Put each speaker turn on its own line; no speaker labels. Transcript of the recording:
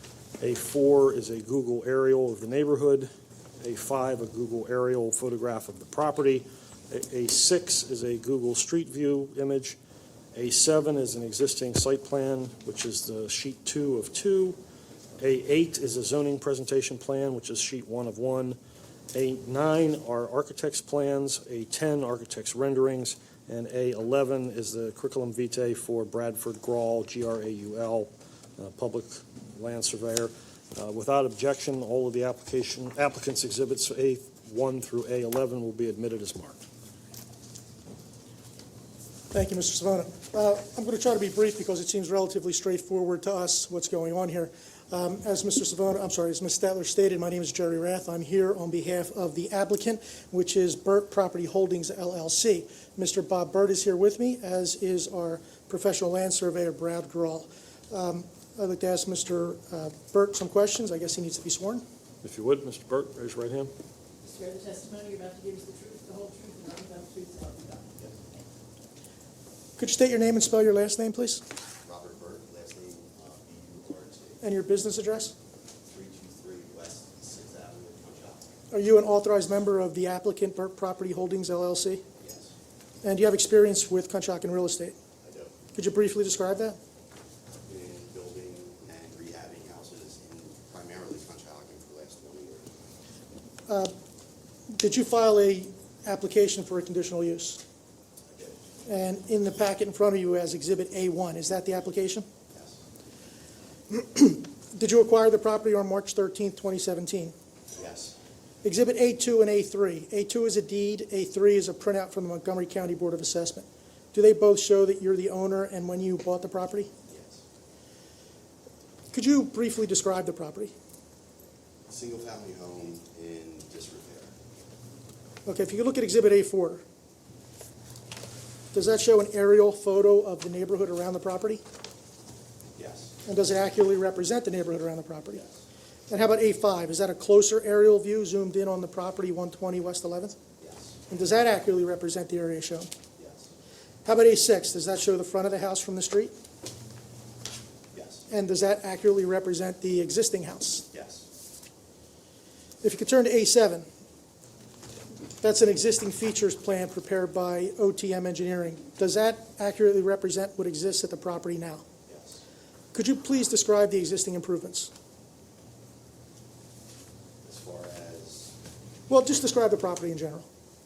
A4 is a Google aerial of the neighborhood. A5, a Google aerial photograph of the property. A- A6 is a Google Street View image. A7 is an existing site plan, which is the sheet two of two. A8 is a zoning presentation plan, which is sheet one of one. A9 are architect's plans, A10 architect's renderings, and A11 is the curriculum vitae for Bradford Grawl, G-R-A-U-L, uh, public land surveyor. Uh, Without objection, all of the application, applicants' exhibits A1 through A11 will be admitted as marked.
Thank you, Mr. Savona. Uh, I'm going to try to be brief because it seems relatively straightforward to us what's going on here. Um, As Mr. Savona, I'm sorry, as Ms. Statler stated, my name is Jerry Rath. I'm here on behalf of the applicant, which is Burt Property Holdings LLC. Mr. Bob Burt is here with me, as is our professional land surveyor, Brad Grawl. Um, I'd like to ask Mr. uh, Burt some questions. I guess he needs to be sworn.
If you would, Mr. Burt, raise your right hand.
Swear the testimony you're about to give is the truth, the whole truth, and nothing but the truth, so help you God.
Could you state your name and spell your last name, please?
Robert Burt, last name uh, B-U-R-T,
And your business address?
323 West 6th Avenue, Punxsutawney.
Are you an authorized member of the applicant, Burt Property Holdings LLC?
Yes,
And do you have experience with Conshohocken real estate?
I do.
Could you briefly describe that?
Been building and rehabbing houses in primarily Punxsutawney for the last 20 years.
Did you file a application for a conditional use?
I did,
And in the packet in front of you as Exhibit A1, is that the application?
yes,
Did you acquire the property on March 13, 2017?
yes,
Exhibit A2 and A3. A2 is a deed, A3 is a printout from the Montgomery County Board of Assessment. Do they both show that you're the owner and when you bought the property?
yes.
Could you briefly describe the property?
Single-family home in disrepair.
Okay, if you could look at Exhibit A4. Does that show an aerial photo of the neighborhood around the property?
Yes,
And does it accurately represent the neighborhood around the property?
yes,
And how about A5? Is that a closer aerial view zoomed in on the property 120 West 11th?
yes,
And does that accurately represent the area shown?
yes,
How about A6? Does that show the front of the house from the street?
yes,
And does that accurately represent the existing house?
yes,
If you could turn to A7, that's an existing features plan prepared by OTM Engineering. Does that accurately represent what exists at the property now?
yes.
Could you please describe the existing improvements?
As far as,
Well, just describe the property in general.